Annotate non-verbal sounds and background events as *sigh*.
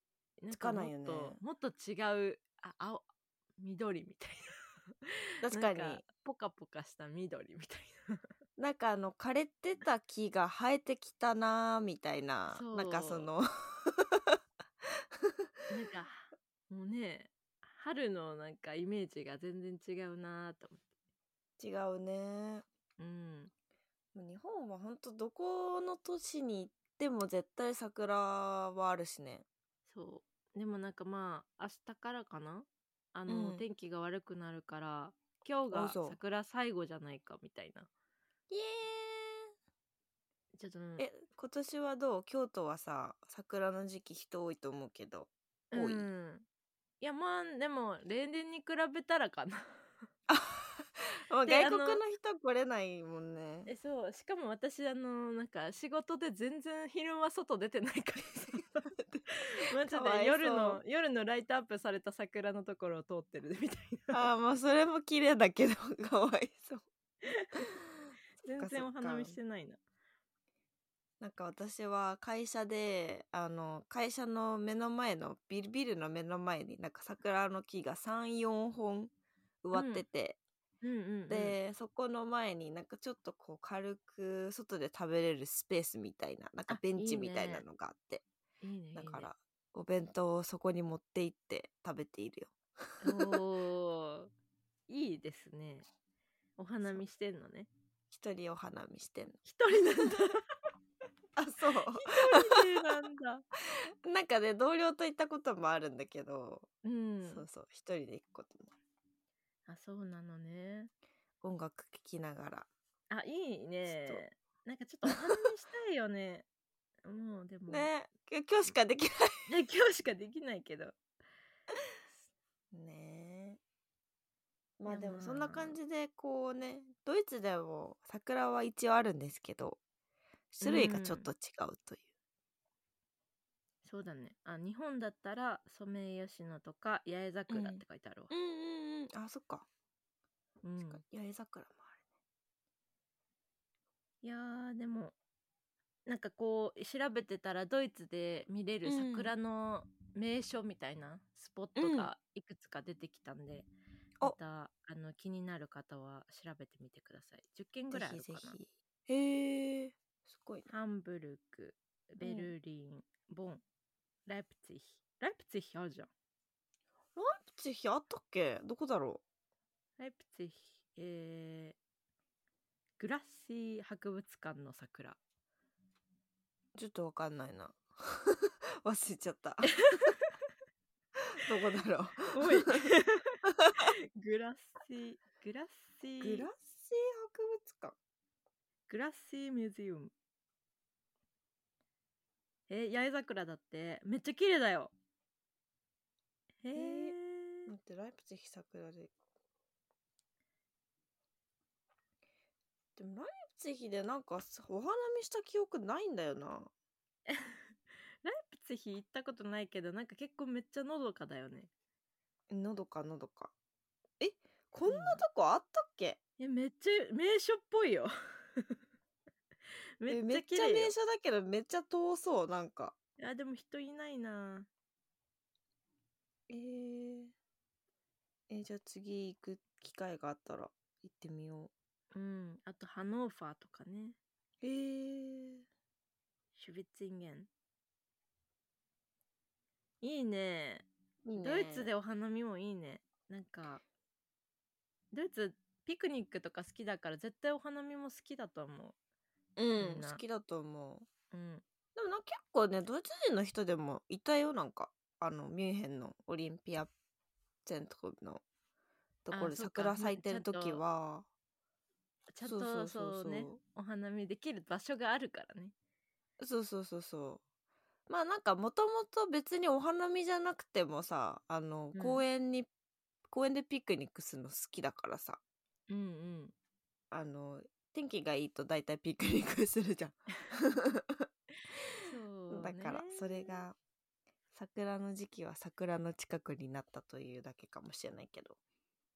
なんつかないよねもっともっと違うあ青緑みたいな確かにななんんかポカポカした緑みたいなかあの枯れてた木が生えてきたなーみたいなそうなんかその *laughs* なんかもうね春のなんかイメージが全然違うなと思って違うねうんもう日本は本当どこの都市に行っても絶対桜はあるしねそうでもなんかまあ明日からかなあの、うん天気が悪くなるから今日があそう桜最後じゃないかみたいなイエちょっとうんえ今年はどう京都はさ桜の時期人多いと思うけど多いうんいやまあでも例年に比べたらかなもうで外あの国の人来れないもんねえそうしかも私あのなんか仕事で全然昼間外出てないから *laughs* さマジかわいそうで夜の夜のライトアップされた桜のところを通ってるみたいなああまあそれも綺麗だけど *laughs* かわい *laughs* そう全然お花見してないないななんか私は会社であの会社の目の前のビルビルの目の前になんか桜の木が34本植わってて、うんうん、うん、でそこの前になんかちょっとこう軽く外で食べれるスペースみたいななんかあベンいチいねみたいなのがあっていいねいいねだからお弁当をそこに持って行って食べているよおーいいですねお花見してんのね一人お花見してんの一人なんだあそう一人なんだ *laughs* なんかね同僚と行ったこともあるんだけど、うんそうそう一人で行くこともああそうなのねる音楽聴きながらあいいちょっねなんかちょっとお花見したいよねもうでもねえ今日しかできなね今日しかできないけどい *laughs* ねえまあいやでもまあそんな感じでこうねドイツでも桜は一応あるんですけど種類がちょっと違うという、そうだねあ日本だったらソメイヨシノとか八重桜って書いてあるわ、うんうんうんあそっかうん確かに八重桜もあるいやーでもなんかこう調べてたらドイツで見れうるん桜の名所みたいなスポットがいくつか出てきたんで、おまたあの気になる方は調べてみてください10件ぐらいあるかぜなひぜひへえすごいねハンブルクベルリン、ボンライプツィヒライプツィヒあるじゃんライプツィヒあったっけどこだろライプツィヒえー、グラッシー博物館の桜うちょっとわかんないな *laughs* 忘れちゃった *laughs* ど *laughs* こだろうおいグラッシーグラッシーグラッシー博物館グラッシーミュージウム。えー八重桜だって。めっちゃ綺麗だよ。へええ待ってライプツィヒ桜ででもライプツィヒでなんかお花見した記憶ないんだよなライプツィヒ行ったことないけど、なんか結構めっちゃのどかだよね。のどかのどかえこんなとこあったっけ、え、めっちゃ名所っぽいよ。めえっちめゃっち綺ゃ麗よ名。所だけどめっちゃ遠そうなんかいや、でも人いないな。えー、えーじゃあ次行く機会があったら行ってみよううん。あと、ハノーファーとかね。えー、シュビッツインゲン。いいね。いいねドイツでお花見もいいねなんかドイツピクニックとか好きだから絶対お花見も好きだと思うんみんな好きだと思うううんでもな結構ねドイツ人の人でもいたよなんかあのミュンヘンのオリンピアセントのところあでそうか桜咲いてるねちゃんと時はちゃんそうそとうそうそうそうねお花見できる場所があるからねそうそうそうそうまあなんかもともと別にお花見じゃなくてもさあのうん公園に、公園でピクニックするの好きだからさうんうんあの天気がいいと大体ピクニックするじゃん *laughs* そう、だね、からそれが桜の時期は桜の近くになったというだけかもしれないけど